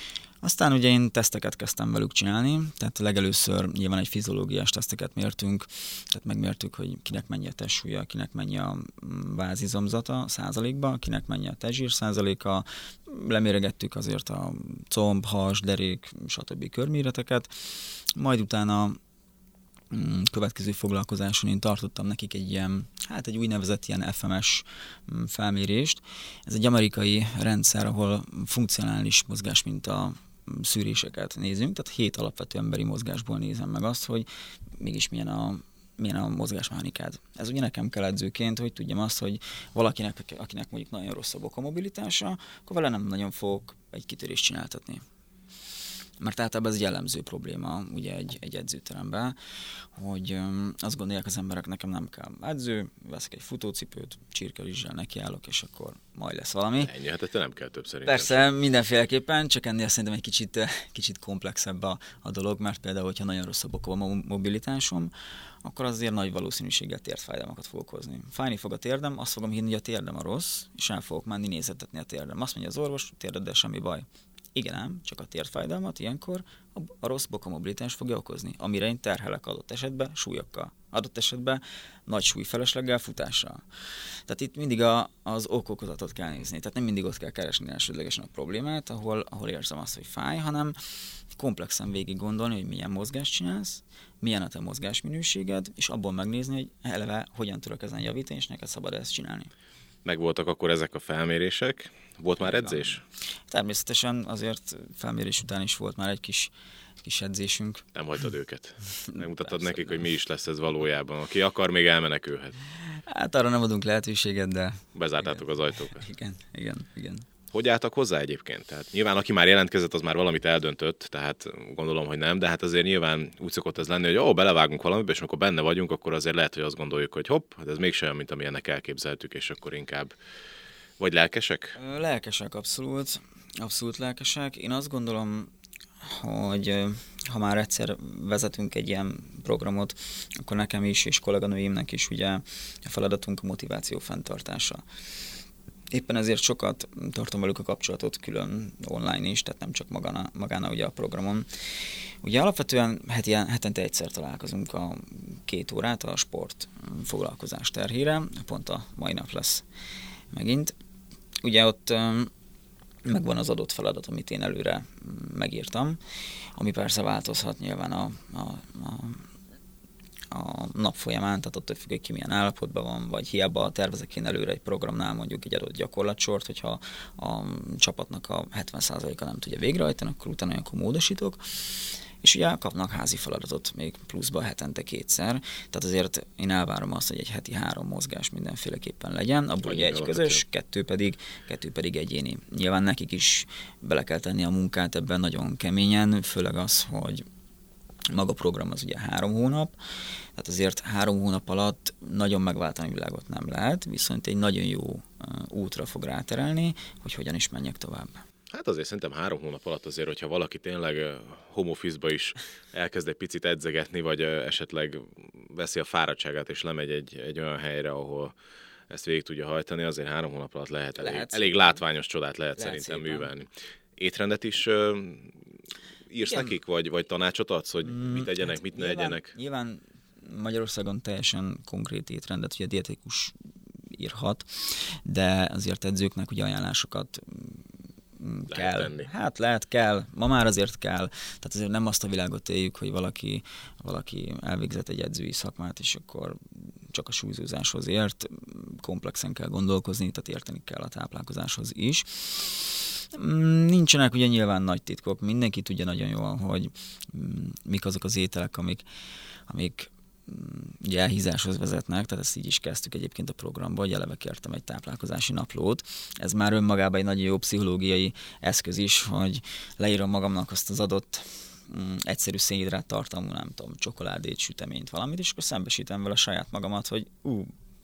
Aztán ugye én teszteket kezdtem velük csinálni, tehát legelőször nyilván egy fiziológiás teszteket mértünk, tehát megmértük, hogy kinek mennyi a testsúlya, kinek mennyi a mm, vázizomzata százalékba, kinek mennyi a testzsír százaléka, leméregettük azért a comb, has, derék, stb. körméreteket, majd utána mm, következő foglalkozáson én tartottam nekik egy ilyen, hát egy úgynevezett ilyen FMS mm, felmérést. Ez egy amerikai rendszer, ahol funkcionális mozgás, mint a szűréseket nézünk, tehát hét alapvető emberi mozgásból nézem meg azt, hogy mégis milyen a, milyen a mozgásmechanikád. Ez ugye nekem kell edzőként, hogy tudjam azt, hogy valakinek, akinek mondjuk nagyon rossz a bokamobilitása, akkor vele nem nagyon fogok egy kitörést csináltatni mert általában ez egy jellemző probléma ugye egy, egy edzőteremben, hogy azt gondolják az emberek, nekem nem kell edző, veszek egy futócipőt, csirkelizsel nekiállok, és akkor majd lesz valami. Ennyi, hát te nem kell több szerintem. Persze, mindenféleképpen, csak ennél szerintem egy kicsit, kicsit komplexebb a, a dolog, mert például, hogyha nagyon rossz a mobilitásom, akkor azért nagy valószínűséggel térdfájdalmakat fogok hozni. Fájni fog a térdem, azt fogom hinni, hogy a térdem a rossz, és el fogok menni nézetetni a térdem. Azt mondja az orvos, térdeddel semmi baj. Igen ám, csak a térfájdalmat ilyenkor a, a rossz bokamobilitás fogja okozni, amire én terhelek adott esetben súlyokkal, adott esetben nagy súlyfelesleggel futással. Tehát itt mindig a, az okokozatot kell nézni, tehát nem mindig ott kell keresni elsődlegesen a problémát, ahol, ahol érzem azt, hogy fáj, hanem komplexen végig gondolni, hogy milyen mozgást csinálsz, milyen a te mozgásminőséged, és abból megnézni, hogy eleve hogyan tudok ezen javítani, és neked szabad ezt csinálni megvoltak akkor ezek a felmérések. Volt már edzés? Természetesen azért felmérés után is volt már egy kis, kis edzésünk. Nem hagytad őket. Megmutattad nekik, nem. hogy mi is lesz ez valójában. Aki akar, még elmenekülhet. Hát arra nem adunk lehetőséget, de... Bezártátok igen. az ajtókat. Igen, igen, igen. Hogy álltak hozzá egyébként? Tehát nyilván aki már jelentkezett, az már valamit eldöntött, tehát gondolom, hogy nem, de hát azért nyilván úgy szokott ez lenni, hogy ó, belevágunk valamibe, és amikor benne vagyunk, akkor azért lehet, hogy azt gondoljuk, hogy hopp, hát ez mégsem olyan, mint amilyennek elképzeltük, és akkor inkább vagy lelkesek? Lelkesek, abszolút. Abszolút lelkesek. Én azt gondolom, hogy ha már egyszer vezetünk egy ilyen programot, akkor nekem is és kolléganőimnek is ugye a feladatunk a motiváció fenntartása. Éppen ezért sokat tartom velük a kapcsolatot külön online is, tehát nem csak magán, magán ugye a programon. Ugye alapvetően heti, hetente egyszer találkozunk a két órát a sport foglalkozás terhére, pont a mai nap lesz megint. Ugye ott megvan az adott feladat, amit én előre megírtam, ami persze változhat nyilván a, a, a a nap folyamán, tehát attól függ, hogy ki milyen állapotban van, vagy hiába tervezek én előre egy programnál mondjuk egy adott gyakorlatsort, hogyha a csapatnak a 70%-a nem tudja végrehajtani, akkor utána olyankor módosítok, és ugye kapnak házi feladatot még pluszba hetente kétszer, tehát azért én elvárom azt, hogy egy heti három mozgás mindenféleképpen legyen, abból ugye egy közös, kettő pedig, kettő pedig egyéni. Nyilván nekik is bele kell tenni a munkát ebben nagyon keményen, főleg az, hogy maga a program az ugye három hónap, tehát azért három hónap alatt nagyon megváltani a világot nem lehet, viszont egy nagyon jó útra fog ráterelni, hogy hogyan is menjek tovább. Hát azért szerintem három hónap alatt azért, hogyha valaki tényleg home office is elkezd egy picit edzegetni, vagy esetleg veszi a fáradtságát és lemegy egy, egy olyan helyre, ahol ezt végig tudja hajtani, azért három hónap alatt lehet, lehet. Elég, elég látványos csodát lehet, lehet szerintem szépen. művelni. Étrendet is uh, írsz Igen. nekik, vagy, vagy tanácsot adsz, hogy mm, mit egyenek, hát mit ne nyilván, egyenek? Nyilván Magyarországon teljesen konkrét étrendet, hogy a dietikus írhat, de azért edzőknek ugye ajánlásokat kell. Lehet tenni. Hát lehet, kell. Ma már azért kell. Tehát azért nem azt a világot éljük, hogy valaki, valaki elvégzett egy edzői szakmát, és akkor csak a súlyzózáshoz ért. Komplexen kell gondolkozni, tehát érteni kell a táplálkozáshoz is. Nincsenek ugye nyilván nagy titkok, mindenki tudja nagyon jól, hogy mm, mik azok az ételek, amik, amik ugye elhízáshoz vezetnek, tehát ezt így is kezdtük egyébként a programba, hogy eleve kértem egy táplálkozási naplót. Ez már önmagában egy nagyon jó pszichológiai eszköz is, hogy leírom magamnak azt az adott mm, egyszerű szénhidrát tartalmú, nem tudom, csokoládét, süteményt, valamit, és akkor szembesítem vele saját magamat, hogy ú,